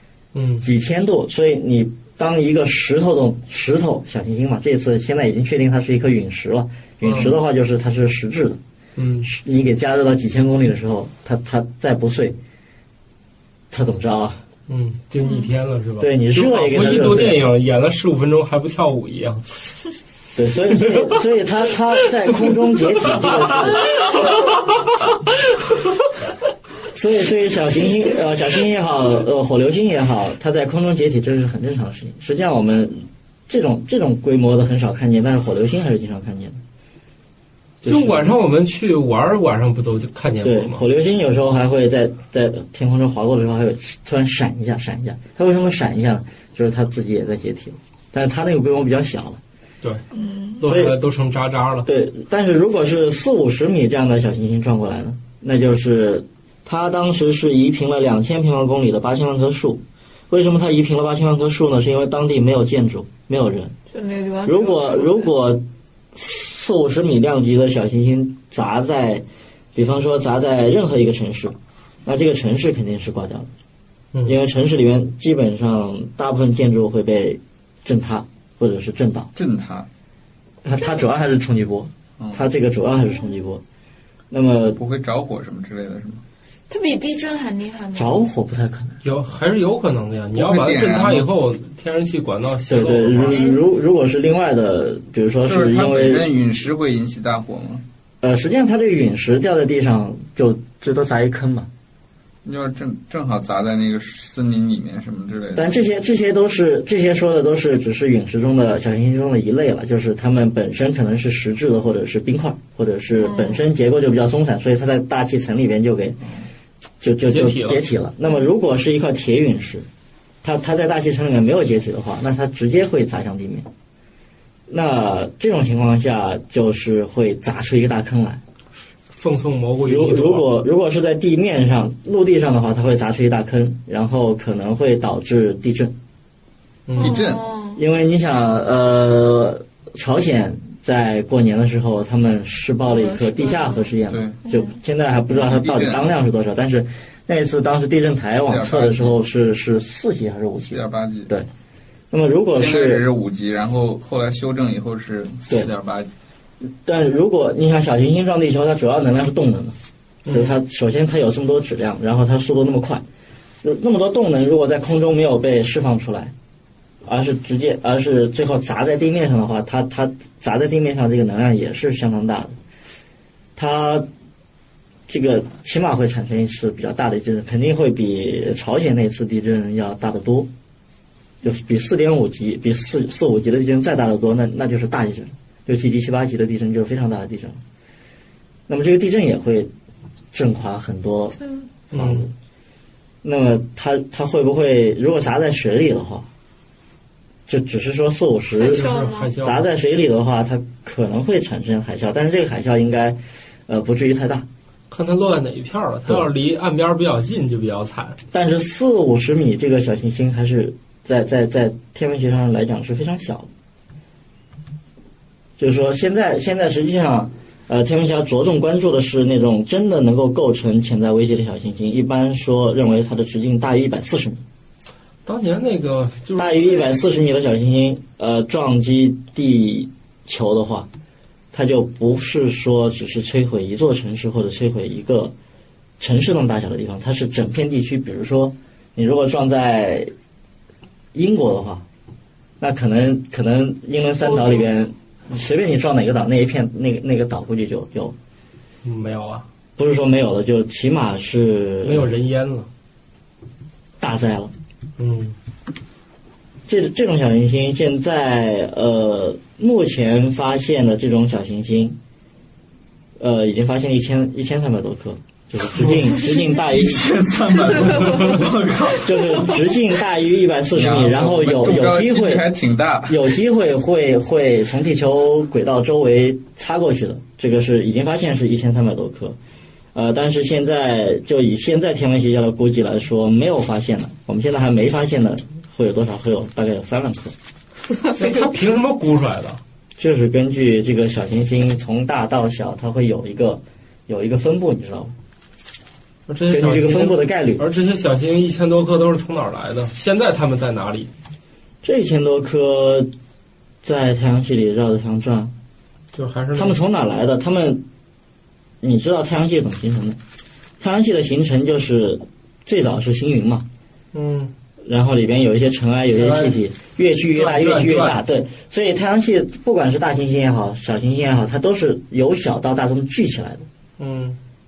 嗯几千度，所以你当一个石头的石头小行星嘛，这次现在已经确定它是一颗陨石了，陨石的话就是它是实质的，嗯，你给加热到几千公里的时候，它它再不碎，它怎么着啊？嗯，就逆天了是吧？对你就热仿也给佛它一热部碎电影演了十五分钟还不跳舞一样。对，所以所以所以它它在空中解体这个是， 所以所以小行星呃小行星也好呃火流星也好，它在空中解体这是很正常的事情。实际上我们这种这种规模的很少看见，但是火流星还是经常看见的。就是晚上我们去玩儿，晚上不都就看见对过吗？火流星有时候还会在在天空中划过的时候，还会突然闪一下闪一下。它为什么闪一下呢？就是它自己也在解体了，但是它那个规模比较小了。落下来都成渣渣了。对，但是如果是四五十米这样的小行星撞过来呢，那就是它当时是移平了两千平方公里的八千万棵树。为什么它移平了八千万棵树呢？是因为当地没有建筑，没有人。就那个地方只有如果树如果四五十米量级的小行星砸在，比方说砸在任何一个城市，那这个城市肯定是挂掉的。嗯因为城市里面基本上大部分建筑会被震塌或者是震倒，震塌它它主要还是冲击波嗯，它这个主要还是冲击波。那么不会着火什么之类的，是吗？它比地震还厉害吗？着火不太可能。嗯有还是有可能的呀。你要把它震塌以后，天然气管道泄对漏对，的如话，如如果是另外的，比如说就是是它因本为身陨石会引起大火吗？呃，实际上它这个陨石掉在地上就这都砸一坑嘛。要正正好砸在那个森林里面什么之类的。但这些这些都是这些说的都是只是陨石中的小行星中的一类了，就是它们本身可能是石质的，或者是冰块，或者是本身结构就比较松散，所以它在大气层里边就给就就解就体了解体了。那么如果是一块铁陨石，它它在大气层里面没有解体的话，那它直接会砸向地面。那这种情况下，就是会砸出一个大坑来。奉送蘑菇与如地如主，果如果是在地面上、陆地上的话，它会砸出一大坑，然后可能会导致地震。嗯地震哦，因为你想，呃，朝鲜在过年的时候，他们试爆了一颗地下核试验嘛，就现在还不知道它到底当量是多少，但是那一次当时地震台网测的时候是是四级还是五七级？点八级，对那么如果现在只是是五级，然后后来修正以后是对四点八级， 但如果你想小行星撞地球，它主要能量是动能嘛，就是嗯它首先它有这么多质量，然后它速度那么快，有那么多动能，如果在空中没有被释放出来，而是直接而是最后砸在地面上的话，它它砸在地面上这个能量也是相当大的，它这个起码会产生一次比较大的地震，肯定会比朝鲜那次地震要大得多，就是比四点五级、比四四五级的地震再大得多，那那就是大地震。六七级、七八级的地震就是非常大的地震。那么这个地震也会震垮很多嗯房子。那么它它会不会如果砸在水里的话，就只是说四五很十就小是海啸砸在水里的话，它可能会产生海啸，但是这个海啸应该呃不至于太大。看它落在哪一片儿了。它要是离岸边儿比较近，就比较惨。但是四五十米这个小行星还是在在在天文学上来讲是非常小的。就是说，现在现在实际上，呃，天文学家着重关注的是那种真的能够构成潜在威胁的小行星。一般说认为它的直径大于一百四十米，当年那个就是大于一百四十米的小行星，呃，撞击地球的话，它就不是说只是摧毁一座城市或者摧毁一个城市那么大小的地方，它是整片地区。比如说，你如果撞在英国的话，那可能可能英伦三岛里边，随便你撞哪个岛，那一片那个那个岛估计就有，嗯没有啊，不是说没有了，就起码是没有人烟了。大灾了。嗯，这这种小行星现在呃，目前发现的这种小行星，呃，已经发现一千一千三百多颗，就是直径直径大于这三百多，我靠！就是直径大于一百四十米， 然后有我们中有招机几率还会挺大，有机会会会从地球轨道周围擦过去的，这个是已经发现是一千三百多颗，呃，但是现在就以现在天文学家的估计来说，没有发现的，我们现在还没发现的会有多少？会有大概有三万颗。那它凭什么估出来的？就是根据这个小行星从大到小，它会有一个有一个分布，你知道吗？而这根些据嗯小这个行分布星，的概率，而这些小行星一千多颗都是从哪儿来的？现在它们在哪里？这一千多颗在太阳系里绕着太阳转，就是还是那它们从哪来的？它们，你知道太阳系怎么形成的？太阳系的形成就是最早是星云嘛，嗯，然后里边有一些尘埃，有一些气体，越聚越大，转越聚越大。转对，所以太阳系不管是大行星也好，小行星也好，它都是由小到大这么聚起来的。嗯，